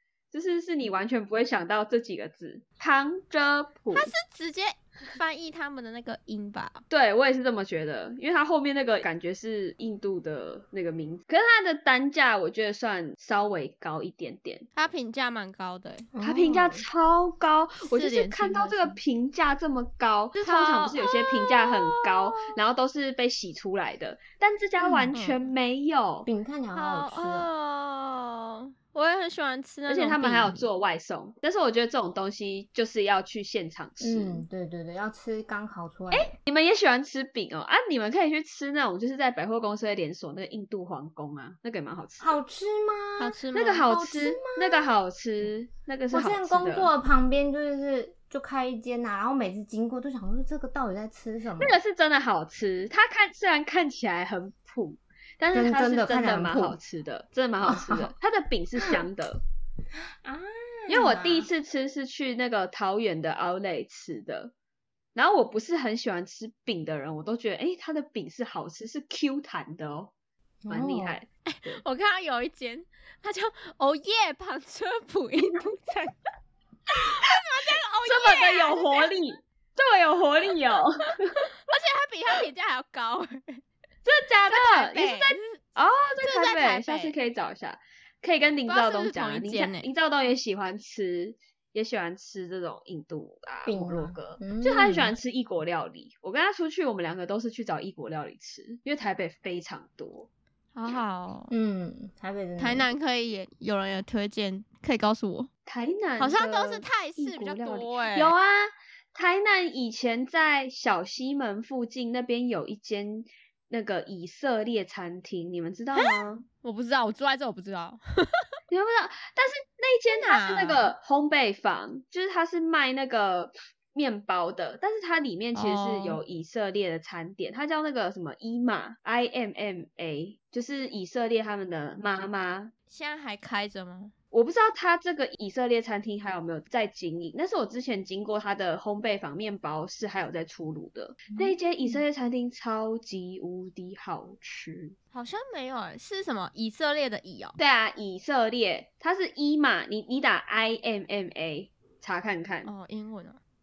就是是你完全不会想到这几个字。旁遮普，他是直接翻译他们的那个音吧？对我也是这么觉得，因为它后面那个感觉是印度的那个名字，可是它的单价我觉得算稍微高一点点，他评价蛮高的欸、它评价哦超高，我就4.7是看到这个颗星评价这么高，就是通好常不是有些评价很高，然后都是被洗出来的，但这家完全没有，饼看起来好好吃哦。哦，我也很喜欢吃那而种饼，且他们还有做外送，但是我觉得这种东西就是要去现场吃，嗯，对对对，要吃刚烤出来的。你们也喜欢吃饼哦啊，你们可以去吃那种就是在百货公司的连锁那个印度皇宫啊，那个也蛮好吃的。好吃吗？好吃吗？那个好好吃吃，那个好吃，那个是我好之吃前的。工作的旁边就是就开一间呐、然后每次经过都想说这个到底在吃什么？哦那个是真的好吃，它看虽然看起来很普，但是真它是真的真看起来的很蛮普好吃的，真的蛮好吃 的。它的饼是香的，啊，因为我第一次吃是去那个桃园的 Outlet 吃的。然后我不是很喜欢吃饼的人，我都觉得，哎，它的饼是好吃，是 Q 弹的哦，蛮厉害。我看到有一间，他叫哦耶旁遮普印度餐，这么的有活力，哦这么有活力 哦， 他比他评价还要高欸。真的假台的？你是北在哦，这在是台在台下次北可以找一下，可以跟林兆不东知道讲啊。是不是同一林间兆欸林兆东也喜欢吃，也喜欢吃这种印度啊、饼摩洛吗哥，嗯就他很喜欢吃异国料理。我跟他出去，我们两个都是去找异国料理吃，因为台北非常多。好好哦。嗯，台北真的台南可以也有人有推荐，可以告诉我。台南好像都的是泰异式比国较料理多哎、有啊，台南以前在小西门附近那边有一间那个以色列餐厅，你们知道吗？我不知道，我住在这我不知道。你们不知道，但是那一间在它是那哪个烘焙坊，就是它是卖那个面包的，但是它里面其实哦是有以色列的餐点，它叫那个什么伊玛 I M M A，就是以色列他们的妈妈。现在还开着吗？我不知道它这个以色列餐厅还有没有在经营，但是我之前经过它的烘焙坊面包是还有在出炉的。嗯那一间以色列餐厅超级无敌好吃。好像没有哎、是什么以色列的以哦、对啊，以色列，它是一嘛，你你打 I M M A 查看看，哦，英文哦、